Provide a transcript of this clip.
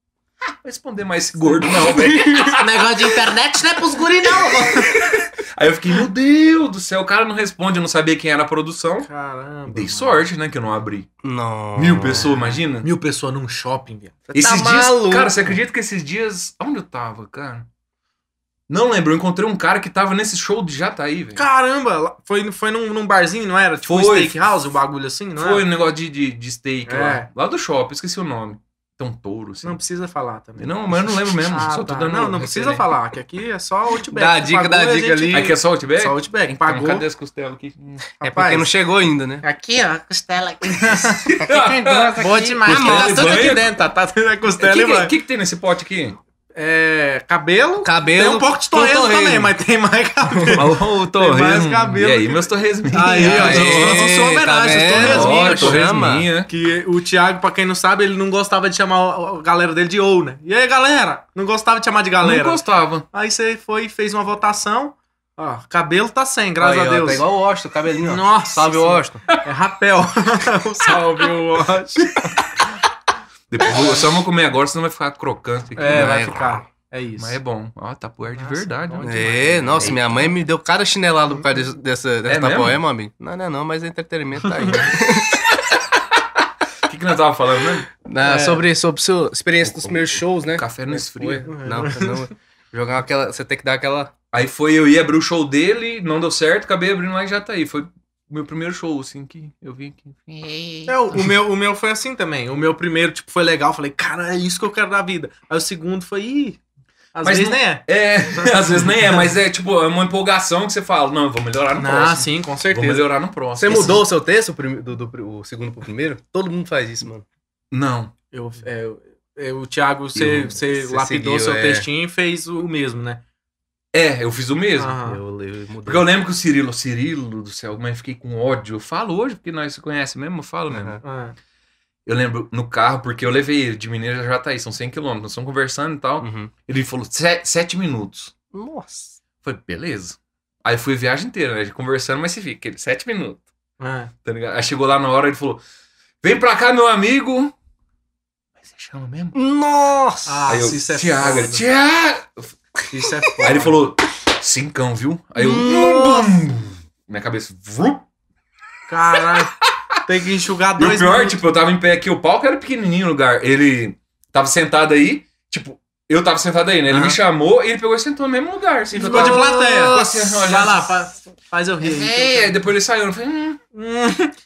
"Ah, Não vai responder mais esse gordo, não, velho. Negócio de internet não é pros guri, não. Aí eu fiquei, meu Deus do céu, o cara não responde, eu não sabia quem era a produção. Caramba. Ah. Dei sorte, né, que eu não abri. Não. Mil pessoas, imagina. Mil pessoas num shopping, viado. Esses tá dias, maluco. cara, você acredita que esses dias. Onde eu tava, cara? Não lembro, eu encontrei um cara que tava nesse show de Jataí, velho. Caramba, lá- foi, foi num, num barzinho, não era? Tipo Foi. um steakhouse, um bagulho assim, não Foi era? um negócio de, de, de steak É. lá. Lá do shopping, esqueci o nome. Tem um touro, assim. Não precisa falar também. Não, mas eu não lembro mesmo. Ah, só tô tá. dando. Não, não precisa referência. falar, que aqui é só Outback. Dá a dica, Pagou, dá a a dica gente- ali. Aqui é só Outback? Só Outback, Então, pagou. cadê as costelas aqui? É porque não chegou ainda, né? Aqui, ó, costela aqui. aqui tem é duas aqui. Boa demais. Costela Amassa e tudo aqui banha? dentro, tá? Tá tudo na O costela, que, hein, que, mano? que que tem nesse pote aqui? É, cabelo. Cabelo. Tem um pouco de torresmo com também, mas tem mais cabelo. o torresmo. E aí, meus torresminhos. Aí, é. ó, Aê, gente, nós vamos ser uma homenagem, tá os vendo? torresminhos, Ó, Ó, pô. torresminho. torresminha. Que o Thiago, pra quem não sabe, ele não gostava de chamar a- a galera dele de ou, né? E aí, galera? Não gostava de chamar de galera. Não gostava. Aí você foi e fez uma votação. Ó, cabelo tá sem, graças Aí, a ó, Deus. Tá igual o Washington, o cabelinho, ó. Nossa. Salve, Washington. É rapel. Um Salve, eu acho. Depois, eu só vou comer agora, senão vai ficar crocante aqui. né? é, Não, vai é- ficar. É isso. Mas é bom. Ó, tapoeira de Nossa, verdade. bom ó. demais. É, nossa, minha mãe me deu cada chinelado por causa desse- dessa, dessa É mesmo? tapoé, meu amigo. Não, é não, não, mas entretenimento tá aí. O que, que nós tava falando né? mesmo? Na- Ah, Sobre, sobre sua experiência dos primeiros shows, né? Café não esfria. Foi. Não, não. Jogar aquela. Você tem que dar aquela. Aí foi, eu ia abrir o show dele, não deu certo, acabei abrindo lá e já tá aí. Foi meu primeiro show, assim, que eu vim aqui. Ih, É, o, o meu, o meu foi assim também. O meu primeiro, tipo, foi legal. Falei, cara, é isso que eu quero da vida. Aí o segundo foi, ih, às Mas vezes não- nem é. É, às vezes nem é, mas é tipo, é uma empolgação que você fala, não, eu vou melhorar no Ah, próximo. sim, com vou certeza. melhorar no próximo. Você mudou o seu texto o prime- do, do, o segundo pro primeiro? Todo mundo faz isso, mano. Não. Eu, é, eu- eu- o Thiago, você, Eu- você você lapidou seguiu, seu é. textinho e fez o mesmo, né? É, eu fiz o mesmo. Aham. Eu, eu mudei. Porque eu lembro que o Cirilo, Cirilo do céu, mas eu fiquei com ódio. Eu falo hoje, porque nós se conhece mesmo, eu falo mesmo. Aham. Ah, Eu lembro no carro, porque eu levei ele de Mineira já tá aí, são 100 km, nós estamos conversando e tal. Uhum. Ele falou, "Se- sete minutos. Nossa. Falei, beleza. Aí fui a viagem inteira, né? Conversando, mas se fica, aquele sete minutos. ah. Tá ligado? Aí chegou lá na hora, ele falou: Vem pra cá, meu amigo. Mas você chama mesmo? Nossa! Ah, aí eu, isso é Tiago, foda. Tiago! Isso é foda. Aí ele falou: Cincão, viu? Aí eu. Nossa! Minha cabeça. Vrup. Caralho, tem que enxugar E o dois pior, minutos. tipo, eu tava em pé aqui, o palco era pequenininho o lugar. Ele tava sentado aí, tipo, eu tava sentado aí, né? Ele Aham. me chamou e ele pegou e sentou no mesmo lugar. Assim, que eu Ficou de tava- plateia. assim, Nossa, Vai lá, fa- faz eu rir. É, aí depois ele saiu. Eu falei, hum,